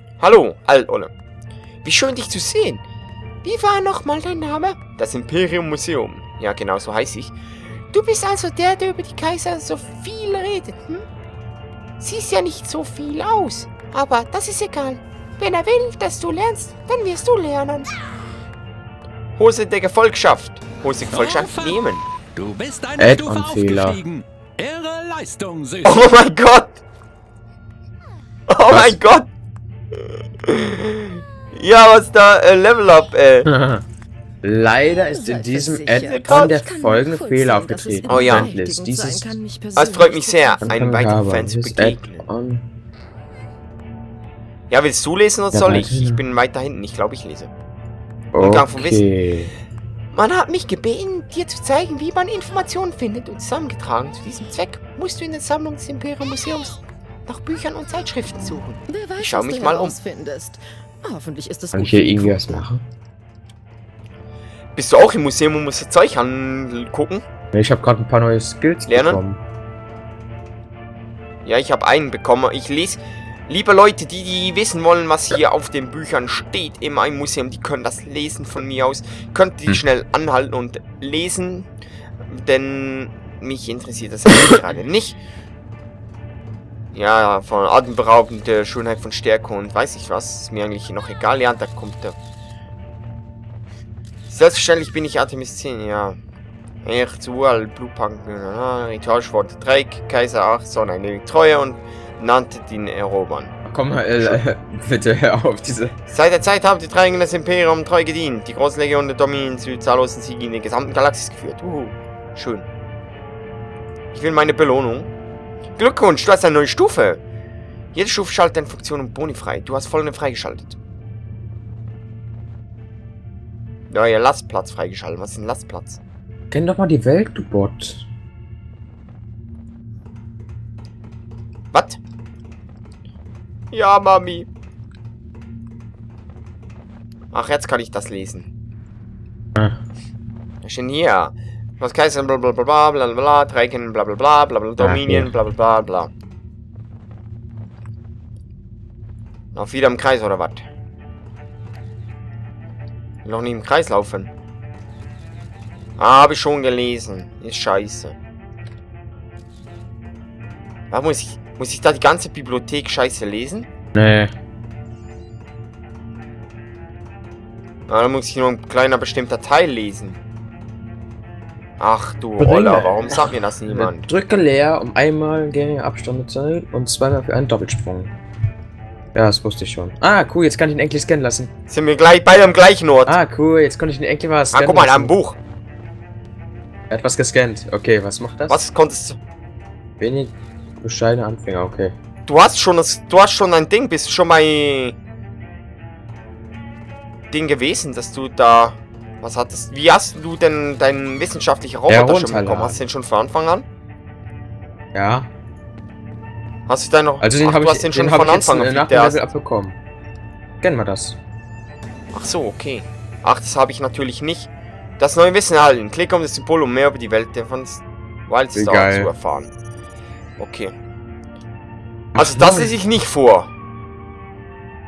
Hallo, Altolle. Wie schön dich zu sehen. Wie war nochmal dein Name? Das Imperium Museum. Ja, genau so heiße ich. Du bist also der, der über die Kaiser so viel redet, hm? Siehst ja nicht so viel aus. Aber das ist egal. Wenn er will, dass du lernst, dann wirst du lernen. Hose der Gefolgschaft. Hose der Gefolgschaft Oh, nehmen. Du bist eine Add-on Stufe Fehler. aufgestiegen. Ehre Leistung, Süß. Oh mein Gott! Oh Was? mein Gott! Ja, was da? Äh, Level Up, ey. Leider ist in diesem. Add-on der folgende Fehler es aufgetreten. Oh ja. Dieses sein kann, mich Das freut mich sehr, einem weiteren Fan zu begegnen. Ja, willst du lesen oder Ja, soll ich? Ich bin weiter hinten. Ich glaube, ich lese. Umgang von Okay. Man hat mich gebeten, dir zu zeigen, wie man Informationen findet und zusammengetragen. Zu diesem Zweck musst du in der Sammlung des Imperium Museums nach Büchern und Zeitschriften suchen. Wer weiß, Ich schau was mich du mal um. herausfindest. Hoffentlich ist es Kann gut ich hier irgendwie was machen? Bist du auch im Museum und musst das Zeug angucken? Ich habe gerade ein paar neue Skills Lernen? bekommen. Ja, ich habe einen bekommen. Ich lese. Liebe Leute, die, die wissen wollen, was hier auf den Büchern steht in einem Museum, die können das lesen von mir aus. Könnt ihr Hm. schnell anhalten und lesen, denn mich interessiert das eigentlich gerade nicht. Ja, von atemberaubender Schönheit von Stärke und weiß ich was, ist mir eigentlich noch egal. Ja, da kommt der. Selbstverständlich bin ich Artemis 10, ja. Echt zu, all Blutpunk, Ritualschwort Dreieck, Kaiser 8, Sonne, eine Treue und nannte ihn erobern. Komm mal, äh, bitte hör auf diese. Seit der Zeit haben die Dreigen das Imperium treu gedient. Die große Legion der Dominion zu zahllosen Siegen in der gesamten Galaxis geführt. Uhu. Schön. Ich will meine Belohnung. Glückwunsch, du hast eine neue Stufe. Jede Stufe schaltet eine Funktion und Boni frei. Du hast folgende freigeschaltet. Neuer Lastplatz freigeschaltet. Was ist ein Lastplatz? Kenn doch mal die Welt, du Bot. Was? Ja, Mami. Ach, jetzt kann ich das lesen. Ah. Was steht hier? Was Kaiser, bla bla bla bla bla bla bla, Draken, bla bla bla bla bla, Dominion, bla bla bla bla. Noch wieder im Kreis oder was? Will Noch nie im Kreis laufen. Ah, hab ich schon gelesen. Ist scheiße. Was muss ich? Muss ich da die ganze Bibliothek scheiße lesen? Nee. Ah, dann muss ich nur ein kleiner bestimmter Teil lesen. Ach du Bringe. Roller, warum sagt mir das niemand? Drücke leer, um einmal geringer Abstand zu sein und zweimal für einen Doppelsprung. Ja, das wusste ich schon. Ah, cool, jetzt kann ich den Enkel scannen lassen. Sind wir gleich beide am gleichen Ort? Ah, Ah, cool, jetzt konnte ich den Enkel was scannen guck mal, lassen. ein Buch. Er hat was gescannt. Okay, was macht das? Was konntest du... Wenig bescheidene Anfänger, okay. Du hast schon das... Du hast schon ein Ding, bist schon mal... Ding gewesen, dass du da... Was hattest... Wie hast du denn deinen wissenschaftlichen Roboter schon bekommen? Hast du den schon von Anfang an? Ja. Hast du deinen noch... Also den habe du ich, hast den den schon hab von Anfang an. nach Der dem Level abbekommen. Kennen wir das? Ach so, okay. Ach, das habe ich natürlich nicht. Das neue Wissen erhalten. Klick um das Symbol, um mehr über die Welt der von Wildstar zu erfahren. Okay. Also das lese ich nicht vor.